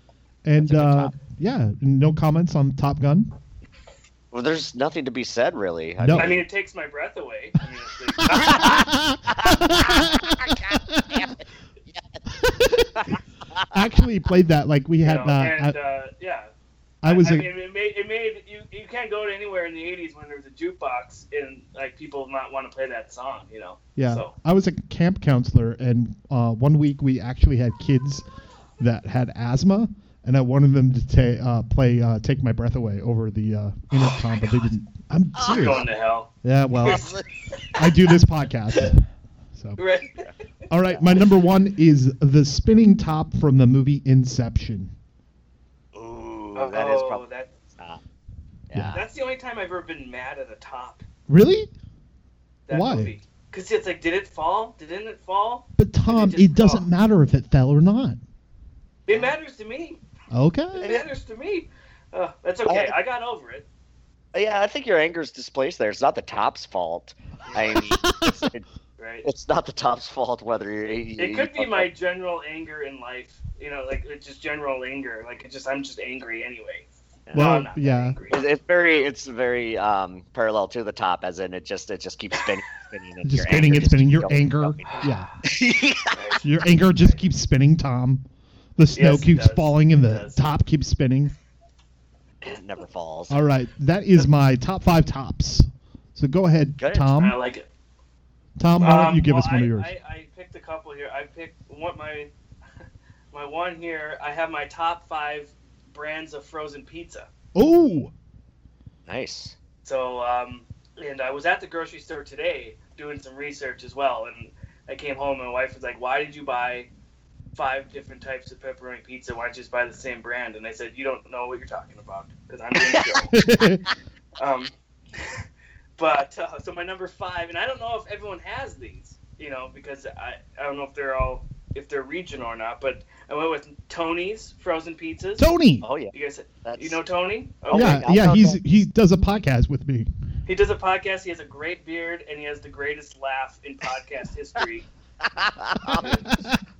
And That's a good uh, top. yeah, no comments on Top Gun. Well, there's nothing to be said, really. I No. I mean, it takes my breath away. I mean, it's like- Actually, he played that like we you had. know, uh, and I, uh, yeah, I was. I a- mean, it made, it made you you can't go to anywhere in the '80s when there's a jukebox and like people not want to play that song, you know. Yeah, So. I was a camp counselor, and uh, one week we actually had kids that had asthma, and I wanted them to ta- uh, play uh, "Take My Breath Away" over the Oh uh, intercom, but they didn't. I'm You're serious. going to hell, Yeah, Oh, well, I do this podcast. So, right? all right, my number one is the spinning top from the movie Inception. Ooh, that is probably. Oh, that- Not. Yeah. Yeah. that's the only time I've ever been mad at a top. Really? That Why? Because it's like, did it fall? Didn't it fall? But Tom, just it doesn't fall. matter if it fell or not. It matters to me. It Okay. matters to me. Uh, that's okay. I got over it. yeah. I think your anger's displaced there. It's not the top's fault. I mean, it's, it, Right. it's not the top's fault whether you're. you- It could you- be my general anger in life. You know, like it's just general anger. Like it's just I'm just angry anyway. Well, no, I'm not that yeah. angry. It- It's very, it's very um, parallel to the top, as in it just, it just keeps spinning, spinning, and Just your spinning anger and just spinning. keeps Your going and anger. going. Yeah. Right. Your anger just keeps spinning, Tom. The snow Yes, it keeps does. falling and It the does. top keeps spinning. It never falls. All right, that is my top five tops. So go ahead, Good. I Tom. like it. Tom, why don't Um, you give well, us one I, of yours? I, I picked a couple here. I picked one my my one here. I have my top five brands of frozen pizza. oh, Nice. So, um, and I was at the grocery store today doing some research as well, and I came home and my wife was like, "Why did you buy five different types of pepperoni pizza? Why don't you just buy the same brand?" And I said, "You don't know what you're talking about because I'm doing the show." Um, but uh, so my number five, and I don't know if everyone has these, you know, because I I don't know if they're all if they're regional or not. But I went with Tony's frozen pizzas. Tony. Oh yeah. you guys, That's, you know Tony? yeah, I'll yeah, go he's next. he does a podcast with me. He does a podcast. He has a great beard, and he has the greatest laugh in podcast history. I